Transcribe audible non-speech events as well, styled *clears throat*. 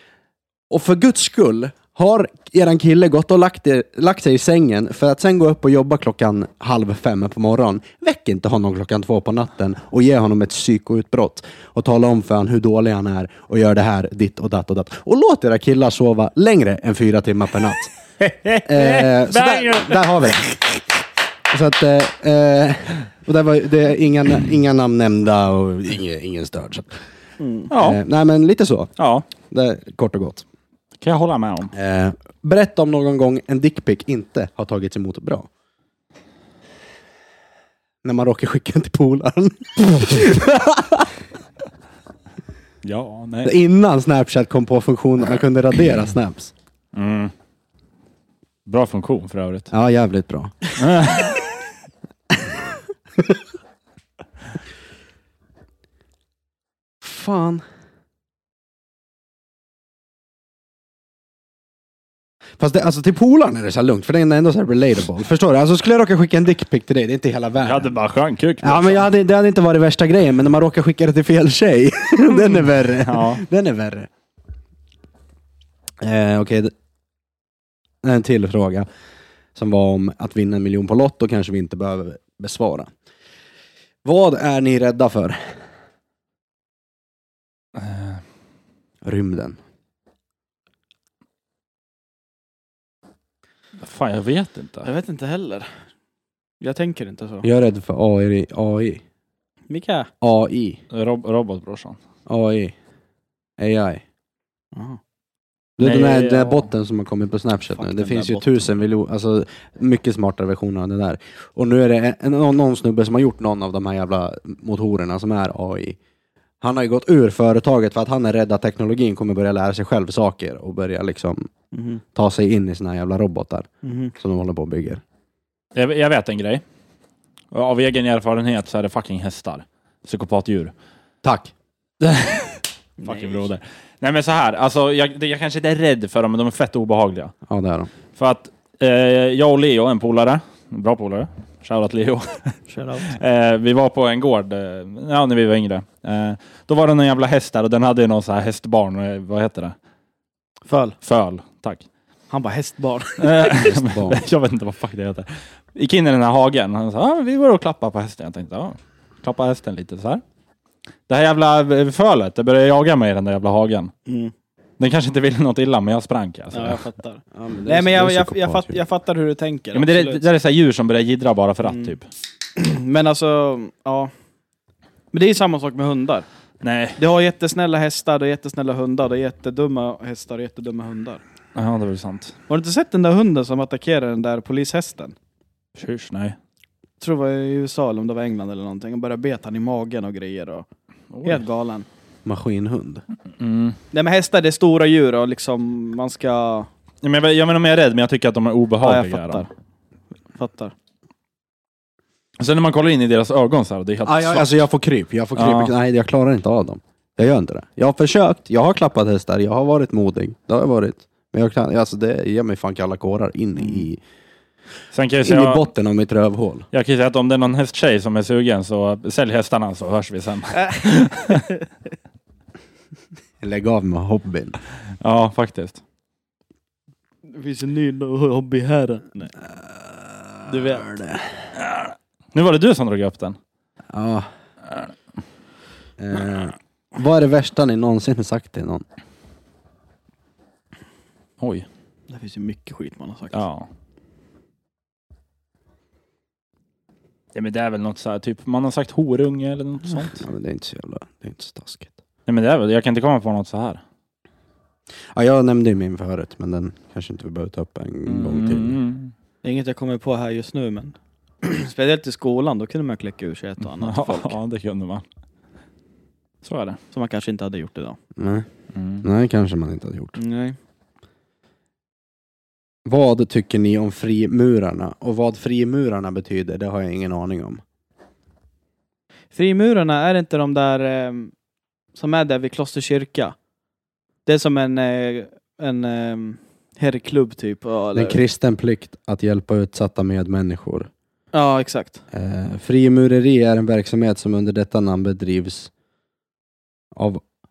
Och för guds skull, har eran kille gått och lagt, er, lagt sig i sängen för att sen gå upp och jobba klockan halv fem på morgonen, väck inte honom klockan två på natten och ge honom ett psykoutbrott och tala om för honom hur dålig han är och gör det här, ditt och datt och datt. Och låt era killar sova längre än fyra timmar per natt. *laughs* Eh, så där, där har vi det. Så att, eh, eh, och där var, ju- det är inga, inga namn nämnda och ingen, ingen störd. Så. att, Ja, Eh, nej men lite så, ja, det är kort och gott. kan jag hålla med om. Eh, berätta om någon gång en dickpic inte har tagits emot bra. *laughs* När man råkar skicka den till polaren. Ja, nej. Innan Snapchat kom på funktionen att man kunde radera snaps. Mm. Bra funktion för *laughs* övrigt. Ja, jävligt bra. Fan. Fast det, alltså till polaren är det så här lugnt, för den är ändå så här relatable. Förstår du? Alltså skulle jag råka skicka en dickpic till dig, det är inte hela Jag världen. hade bara stjärnkuk. Ja, men jag hade, det hade inte varit värsta grejen, men när man råkar skicka det till fel tjej. *laughs* den är värre. Ja. Den är värre. Eh, Okej, d- en till fråga. Som var om att vinna en miljon på Lotto kanske vi inte behöver besvara. Vad är ni rädda för? Eh, Rymden. Fan, jag vet Jag inte. vet inte heller. Jag tänker inte så. Jag är rädd för AI. AI. Mika? AI. Rob robotbrorsan. AI. AI. Jaha. Du vet den Nej, här, den här ja. botten som har kommit på Snapchat Fuck, nu. Det den finns där ju botten. tusen miljoner, alltså mycket smartare versioner av det där. Och nu är det en- en, någon, någon snubbe som har gjort någon av de här jävla motorerna som är AI. Han har ju gått ur företaget för att han är rädd att teknologin kommer börja lära sig själv saker och börja liksom Mhm. ta sig in i sina jävla robotar Mhm. som de håller på och bygger. Jag, jag vet en grej. Av egen erfarenhet så är det fucking hästar. Psykopatdjur. Tack! Fucking Nej. broder. Nej men så här, alltså jag, det- jag kanske inte är rädd för dem, men de är fett obehagliga. Ja, det är de. För att eh, jag och Leo, en polare, en bra polare, shoutout Leo. *laughs* Eh, vi var på en gård eh, ja, när vi var yngre. Eh, då var det någon jävla häst där och den hade ju någon så här hästbarn, eh, vad heter det? Föl. Föl, tack. Han bara hästbarn. Eh, *laughs* jag vet inte vad fuck det heter. Gick in i den här hagen. Han sa, ah, vi var och klappade på hästen. Jag tänkte, ah, klappa hästen lite så här. Det här jävla eh, fölet, det började jaga mig i den där jävla hagen. Mm. Den kanske inte ville något illa, men jag sprang alltså. Ja, jag fattar. Ja, men det är- Nej men det är jag, jag, jag, psykopat fatt, ju. jag fattar hur du tänker. Ja, men det, är- det absolut. där är så här djur som börjar jiddra bara för att Mm. typ. Men alltså, ja. Men det är ju samma sak med hundar. Nej. Det har jättesnälla hästar, det är jättesnälla hundar, det är jättedumma hästar och jättedumma hundar. Ja, det är väl sant. Har du inte sett den där hunden som attackerade den där polishästen? Tjus, nej. Jag tror det var i USA eller om det var England eller någonting. Och började beta han i magen och grejer. Och, helt galen. Maskinhund. Mm. Nej men hästar det är stora djur och liksom man ska... Ja, men jag, jag menar, om jag är rädd, men jag tycker att de är Ja, obehagliga. jag fattar. Ja, Fattar. Sen när man kollar in i deras ögon så här, det är helt Ah, jag, svart. alltså jag får kryp. Jag får kryp. Ja. Nej, jag klarar inte av dem. Jag gör inte det. Jag har försökt. Jag har klappat hästar. Jag har varit modig. Det har jag varit. Men jag kan, alltså det ger mig fan kalla kårar in i, Sen kan Mm. jag in i säga, botten av mitt rövhål. jag kan ju säga att om det är någon hästtjej som är sugen så sälj hästarna så hörs vi sen. Lägg av med hobbyn. ja, faktiskt. *laughs* Det finns en ny hobby här. Nej. Du vet. Nu var det du som drog upp den. Ja. Eh, vad är det värsta ni någonsin sagt till någon? Oj. Det finns ju mycket skit man har sagt. Ja. ja men det är väl något så här, typ man har sagt horunge eller något sånt. Ja, men det är inte så jävla... Det är inte så taskigt. Nej men det är väl, jag kan inte komma på något så här. Ja, jag nämnde ju min förut, men den kanske inte vi behöver ta upp en gång till. Mm. Det är inget jag kommer på här just nu men... *clears throat* Speciellt i skolan, då kunde man kläcka ur sig ett och *laughs* annat till Ja, folk. *laughs* ja, det kunde man. Så är det. Som man kanske inte hade gjort idag. Nej, Mm. nej, kanske man inte hade gjort. Nej. Vad tycker ni om frimurarna? Och vad frimurarna betyder, det har jag ingen aning om. Frimurarna, är det inte de där eh, som är där vid klosterkyrka? Det är som en, eh, en eh, herrklubb typ. Ja, Det är en eller... kristen plikt att hjälpa utsatta medmänniskor. ja exakt. Eh, frimureri är en verksamhet som under detta namn bedrivs av